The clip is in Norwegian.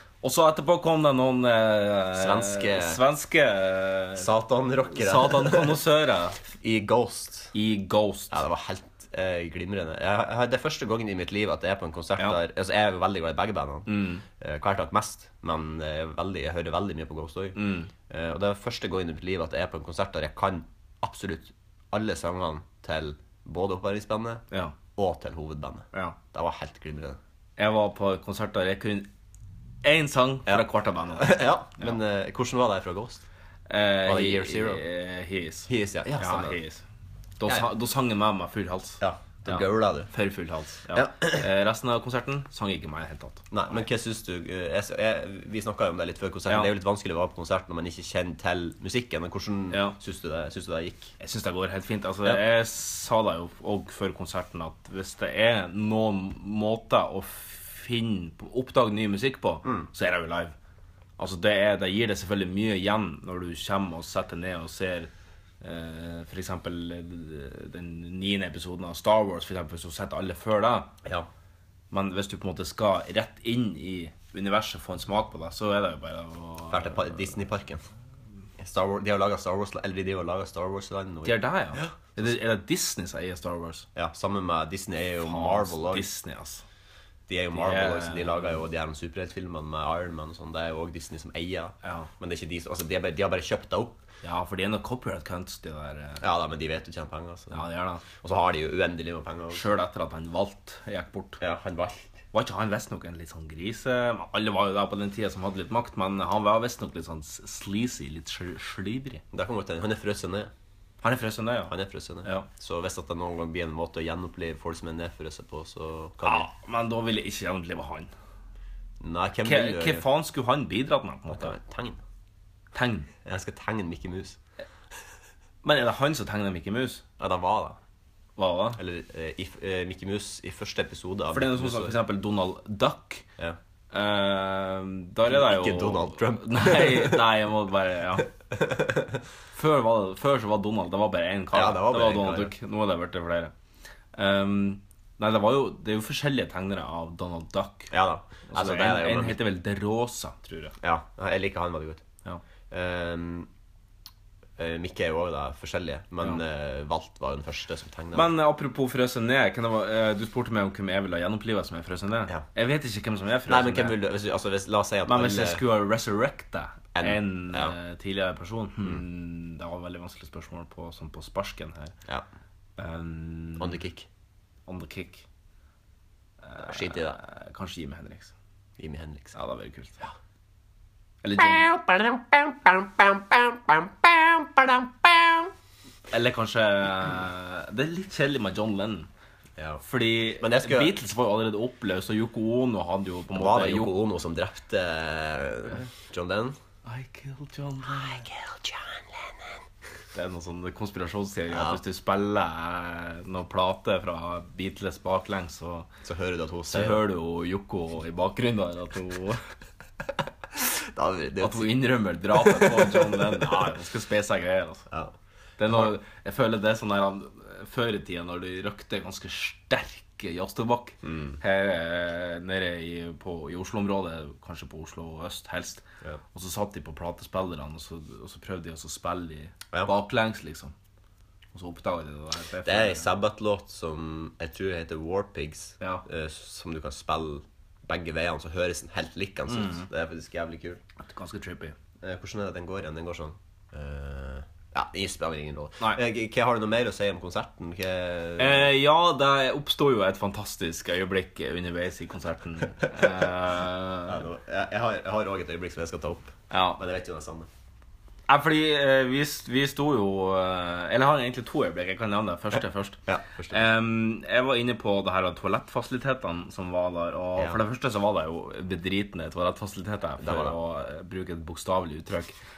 Og så etterpå kom det noen eh, Svenske- svenske eh, Satan-rockere satankonnoissører i Ghost. i Ghost. Ja, det var helt eh, glimrende. Jeg, jeg, det er første gangen i mitt liv at jeg er på en konsert Ja. Mm. der Altså, jeg er jo veldig glad i begge bandene. Eh, Kvelertak mest, men jeg, er veldig, jeg hører veldig mye på Ghost Story. Mm. Eh, og det er første gangen i mitt liv at jeg er på en konsert der jeg kan absolutt alle sangene til både oppvarmingsbandet Ja. og til hovedbandet. Ja. Det var helt glimrende. Jeg var på et konsert der jeg kunne én sang fra hvert av bandene. ja, men eh, hvordan var det fra Ghost? Eh, Var det he- Year Zero? eh, He is. He is, ja. Ja, Ja, stemmer. he is. Da, sa, da sang jeg med meg full hals. Ja, da gaula du. For full hals. Ja. Ja. Eh, resten av konserten sang jeg ikke meg i det hele tatt. Nei, men hva syns du eh, jeg, jeg, Vi snakka jo om det litt før Ja. konserten. Det er jo litt vanskelig å være på konsert når man ikke kjenner til musikken. Men hvordan Ja. syns, du det, syns du det gikk? Jeg syns det går helt fint. Altså, Ja. Jeg sa det jo òg før konserten at hvis det er noen måter å finne på- oppdage ny musikk på, Mm. så er det jo live. Altså, det, er, det gir deg selvfølgelig mye igjen når du kommer og setter deg ned og ser eh, for eksempel eh, den niende episoden av Star Wars, for eksempel, så sitter alle før deg. Ja. Men hvis du på en måte skal rett inn i universet og få en smak på det, så er det jo bare å Drar til pa- Disneyparken. Star Wars, de har laga Star Wars Eller de driver og lager Star Wars-land nå. De er der, ja. Er det, er det Disney som eier Star Wars? Ja, sammen med Disney er jo Marvel også. Disney, altså. De er jo Marvel er- også, så De lager jo de her superheltfilmene med Iron Man og sånn. Det er jo òg Disney som eier. Ja. Men det er ikke de som altså, de, har bare, de har bare kjøpt det opp. Ja, for de er noe copyright cunts, de der. eh. Ja da, men de vet jo tjener penger. Så. Ja, de er det. Og så har de jo uendelig med penger. også. Sjøl etter at han valgte gikk bort. Ja, han valgte Var ikke han visstnok en litt sånn grise men Alle var jo der på den tida som hadde litt makt, men han var visstnok litt sånn s- sleazy, litt sl- slibrig. Det kan godt hende. Han er frosset ned. Han er fra Sønnøya. Han er frosset ned. Ja. Så hvis at det noen gang blir en måte å gjenopplive folk som er nedfrosset på, så kan Ja, men da vil jeg ikke gjenoppleve han. vi Nei, hvem Hva, vil hva faen skulle han bidratt med, på en måte? Tegn. Tegn. Jeg skal tegne Mikke Mus. Men er det han som tegner Mickey Mouse? Ja, det var det. Hva var det? Eller eh, i, f- eh, Mikke Mus i første episode av For det er Mikke noe sånn som for Mus. eksempel Donald Duck. Ja. Eh, der er det jo Ikke Donald Trump. Nei, nei, jeg må bare Ja. Før, var det, før så var Donald Det var bare én kar. Ja, det var bare en Donald kar, ja. Duck. Nå er det blitt flere. Ehm, nei, det, var jo, det er jo forskjellige tegnere av Donald Duck. ja da. Altså, Altså, det en, er det jo en men- heter vel De Rosa, tror jeg. Ja, jeg liker han veldig godt. Ja. Ehm, eh, Mikke er jo også da forskjellige, men Ja. eh, Valt var den første som tegna. Men eh, apropos frøsen ned. Kan det, va- eh, du spurte meg om hvem jeg ville ha gjenopplivet som er frøsen ned. Ja. Jeg vet ikke hvem som er frøsen Nei, men hvem ned. vil du hvis, du- altså, hvis, La oss si at Men hvis jeg alle- skulle ha resurrecta en, En- ja. eh, tidligere person hmm, Det var et veldig vanskelig spørsmål på, sånn på sparken her. Ja. Um, On the kick. on the kick. Skit i det. Eh, kanskje Jimmy Henriks. Jimmy Henriks. Ja, det hadde vært kult. Eller, John, eller kanskje eh, Det er litt kjedelig med John Lennon. Ja. Fordi Men jeg skulle- Beatles var jo allerede oppløst, og Yoko Ono hadde jo på en Var måte det Yoko gjort- Ono som drepte eh, John Lennon? I killed John Lennon. Det er noen sånne konspirasjonsteorier. at Hvis du spiller eh, noen plater fra Beatles baklengs, så, Så hører du at hun så sier hører du jo Yoko i bakgrunnen der at hun, Da er vi- det er at hun innrømmer drapet på John Lennon. Ja, hun skal spe seg greier, altså. Ja. Det er noe, jeg føler det er sånn der han- før i tida når du røkte ganske sterk jazztobakk Mm. her eh, nede i, på- i Oslo-området, kanskje på Oslo øst helst, Ja. og så satt de på platespillerne, og så, og så prøvde de også å spille i Ja. baklengs, liksom. Og så oppdaga de det der. for jeg Det er ei føler- Sabbath-låt som jeg tror heter War Pigs, Ja. eh, som du kan spille begge veiene, så høres den helt likende ut. Det er faktisk jævlig kult. ganske trippy. Eh, Hvordan er det den går igjen? Den går sånn eh, Ja, det spiller ingen rolle. Nei. Eh, Hva har du noe mer å si om konserten? Hva Eh, ja, det oppsto jo et fantastisk øyeblikk underveis i konserten. Eh, Ja, nå- Jeg jeg har- jeg har òg et øyeblikk som jeg skal ta opp, ja. men jeg vet jo det er samme. Ja, fordi eh, vi, st- vi sto jo eh, Eller jeg har egentlig to øyeblikk. Jeg kan nevne det første først. Ja, første. Em, jeg var inne på det her av toalettfasilitetene som var der. Og Ja. For det første så var det jo bedritne toalettfasiliteter, Det for var det. å eh, bruke et bokstavelig uttrykk.